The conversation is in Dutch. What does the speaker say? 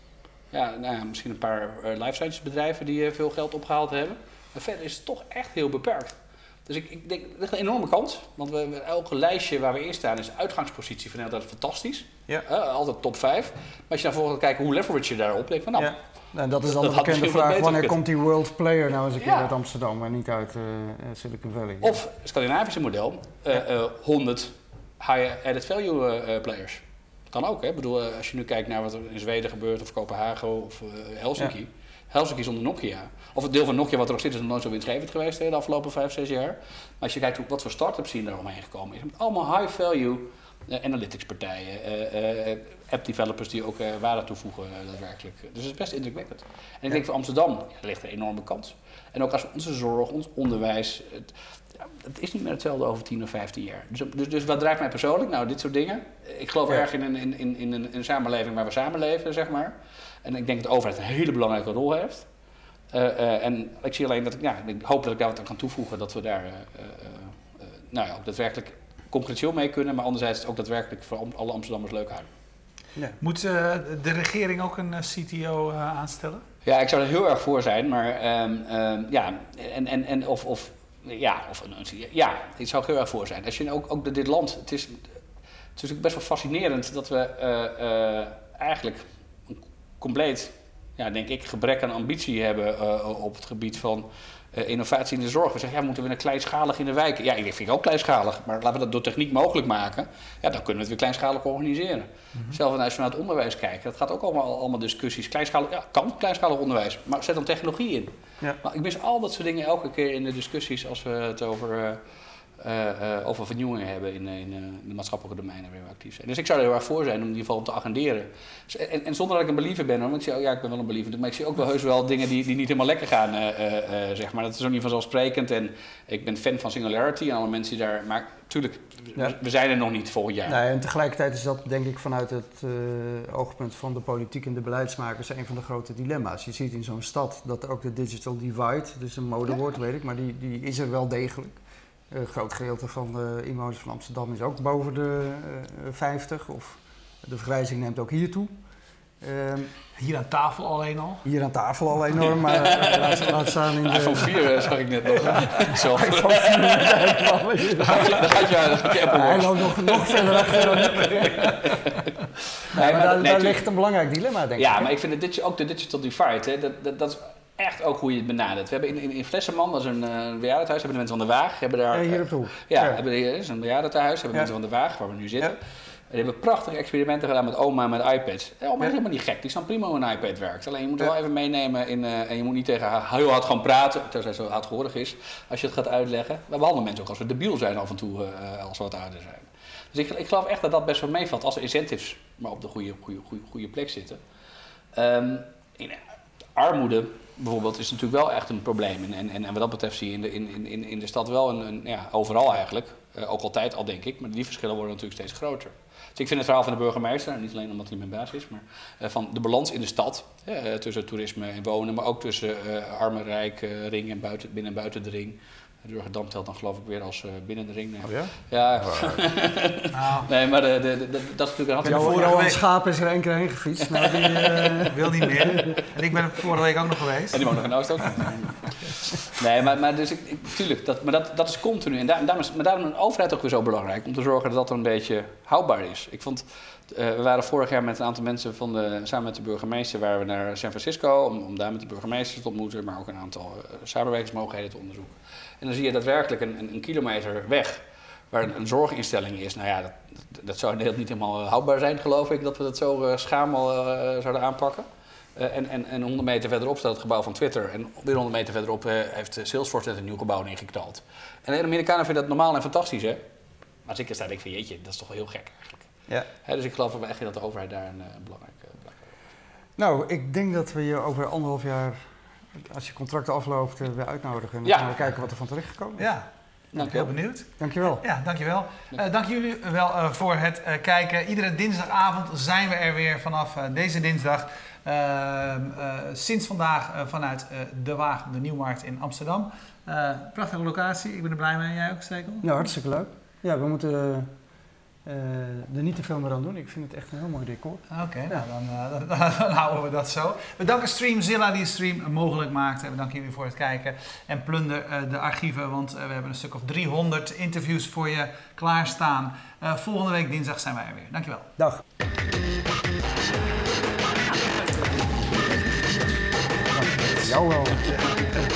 Ja, nou ja, misschien een paar uh, life sciences bedrijven die uh, veel geld opgehaald hebben. Maar verder is het toch echt heel beperkt. Dus ik, ik denk, dat is een enorme kans. Want we, elke lijstje waar we in staan is uitgangspositie van dat fantastisch. Ja. Uh, altijd top 5. Maar als je dan volgens kijkt hoe leverage je daarop, denk van nou... Ja. Nou, dat is dan de bekende vraag, wanneer komt die world player nou eens een keer uit Amsterdam, maar niet uit Silicon Valley? Of, Scandinavische model, 100 high added value players. Kan ook, hè? Ik bedoel, eh, als je nu kijkt naar wat er in Zweden gebeurt, of Kopenhagen of uh, Helsinki. Helsinki zonder Nokia. Of het deel van Nokia wat er nog zit is nog nooit zo winstgevend geweest hè, de afgelopen 5, 6 jaar. Maar als je kijkt hoe, wat voor start-ups hier daar omheen gekomen is. Allemaal high-value uh, analytics partijen, uh, app developers die ook waarde toevoegen daadwerkelijk. Dus het is best indrukwekkend. En ik denk voor Amsterdam ja, ligt er een enorme kans. En ook als onze zorg, ons onderwijs, het, het is niet meer hetzelfde over 10 of 15 jaar. Dus, dus, dus, wat drijft mij persoonlijk? Nou, dit soort dingen. Ik geloof erg in een, in, in, in, een, een samenleving waar we samenleven, zeg maar. En ik denk dat de overheid een hele belangrijke rol heeft. Uh, uh, en ik zie alleen dat ik, ja, ik hoop dat ik daar wat aan kan toevoegen, dat we daar uh, nou ja, ook daadwerkelijk concreteel mee kunnen, maar anderzijds ook daadwerkelijk voor alle Amsterdammers leuk houden. Ja. Moet de regering ook een CTO aanstellen? Ja, ik zou er heel erg voor zijn, maar um, um, ja, en, en, en of, of ja, of een, ja, het zou heel erg voor zijn. Als je ook, ook dit land, het is, het is best wel fascinerend dat we uh, uh, eigenlijk een compleet, ja, denk ik, gebrek aan ambitie hebben uh, op het gebied van innovatie in de zorg. We zeggen, ja, moeten we een kleinschalig in de wijken? Ja, ik vind het ook kleinschalig, maar laten we dat door techniek mogelijk maken. Ja, dan kunnen we het weer kleinschalig organiseren. Mm -hmm. Zelfs als we naar het onderwijs kijken, dat gaat ook allemaal, allemaal discussies. Kleinschalig, ja, kan kleinschalig onderwijs, maar zet dan technologie in. Ja. Maar ik mis al dat soort dingen elke keer in de discussies als we het over uh, over vernieuwingen hebben in, in, de maatschappelijke domeinen waar we actief zijn. Dus ik zou er heel erg voor zijn om in ieder geval om te agenderen. Dus, en, en, zonder dat ik een believer ben, want ik zie, oh, ja, ik ben wel een believer, maar ik zie ook wel heus wel dingen die, die niet helemaal lekker gaan, zeg maar. Dat is ook niet vanzelfsprekend en ik ben fan van Singularity en alle mensen die daar, maar natuurlijk, ja. we zijn er nog niet volgend jaar. Nee, en tegelijkertijd is dat denk ik vanuit het oogpunt van de politiek en de beleidsmakers een van de grote dilemma's. Je ziet in zo'n stad dat ook de digital divide, dus een modewoord ja. weet ik, maar die, die is er wel degelijk. Een groot gedeelte van de inwoners van Amsterdam is ook boven de uh, 50. Of de vergrijzing neemt ook hier toe. Ehm, hier aan tafel alleen al? Hier aan tafel al enorm, maar laat, laat staan in de... iPhone 4 zag ik net nog. Zo. iPhone 4, dan gaat je Apple Hij loopt nog, nog verder achter dan nee, maar, daar, daar ligt een belangrijk dilemma, denk ik. Ja, maar ik vind het, ook de digital divide, hè, dat, dat, dat is echt ook hoe je het benadert. We hebben in, in, in Flessenman, dat is een uh, bejaardentehuis, hebben de mensen van de Waag. Hebben daar, ja, hier op de hoek. Ja, ja. Hebben, hier is een bejaardentehuis, hebben mensen van de Waag, waar we nu zitten. En die hebben prachtige experimenten gedaan met oma met iPads. Ja, oma is helemaal niet gek, die snapt prima hoe een iPad werkt. Alleen je moet wel even meenemen in, uh, en je moet niet tegen haar heel hard gaan praten, terwijl zij zo hardgehoorig is, als je het gaat uitleggen. We behandelen mensen ook als we debiel zijn af en toe, uh, als we wat ouder zijn. Dus ik, ik geloof echt dat dat best wel meevalt als de incentives maar op de goede, goede, goede, goede plek zitten. Um, in armoede bijvoorbeeld is natuurlijk wel echt een probleem. En, en, en wat dat betreft zie je in de, in, in, in de stad wel een, een ja, overal eigenlijk, uh, ook altijd al denk ik, maar die verschillen worden natuurlijk steeds groter. Dus ik vind het verhaal van de burgemeester, niet alleen omdat hij mijn baas is, maar uh, van de balans in de stad, uh, tussen toerisme en wonen, maar ook tussen arme, rijk, ring en buiten, binnen en buiten de ring. Durgedam telt dan geloof ik weer als uh, binnen de ring. Nee. Oh ja? Ja. nou. Nee, maar de, de, de, dat is natuurlijk een hand. Johan week... Schaap is er één keer heen gefietst. Nou, die uh... wil niet meer. En ik ben er vorige week ook nog geweest. En die woont nog in Oost ook. nee, maar, maar dus ik, ik, tuurlijk, dat, maar dat, dat is continu. En daar, daarom is, maar daarom is een overheid ook weer zo belangrijk. Om te zorgen dat dat een beetje houdbaar is. Ik vond, uh, we waren vorig jaar met een aantal mensen van de, samen met de burgemeester, waren we naar San Francisco om, om daar met de burgemeester te ontmoeten, maar ook een aantal samenwerkingsmogelijkheden te onderzoeken. En dan zie je daadwerkelijk een, een, een kilometer weg waar een, een, zorginstelling is. Nou ja, dat, dat zou in niet helemaal houdbaar zijn, geloof ik, dat we dat zo uh, schamel uh, zouden aanpakken. Uh, en, en, en 100 meter verderop staat het gebouw van Twitter. En weer 100 meter verderop heeft Salesforce net een nieuw gebouw ingeknald. En de Amerikanen vinden dat normaal en fantastisch, hè? Maar als ik er sta, denk ik van jeetje, dat is toch wel heel gek eigenlijk. Ja. Hè, dus ik geloof echt dat de overheid daar een, een heeft. Nou, ik denk dat we je over anderhalf jaar als je contract afloopt, uh, weer uitnodigen. En dan gaan we kijken wat er van terecht gekomen is. Ja, ik heel benieuwd. Dankjewel. Ja, dankjewel. Uh, dank jullie wel uh, voor het uh, kijken. Iedere dinsdagavond zijn we er weer vanaf deze dinsdag. Ehm, sinds vandaag vanuit De Waag, de Nieuwmarkt in Amsterdam. prachtige locatie, ik ben er blij mee. Jij ook, Stekel? Ja, hartstikke leuk. Ja, we moeten uh, er niet te veel meer aan doen. Ik vind het echt een heel mooi decor. Oké, nou, dan, uh, dan, dan, houden we dat zo. We danken Streamzilla die de stream mogelijk maakt. We danken jullie voor het kijken. En plunder uh, de archieven, want we hebben een stuk of 300 interviews voor je klaarstaan. volgende week dinsdag zijn wij er weer. Dankjewel. Dag. Jou wel.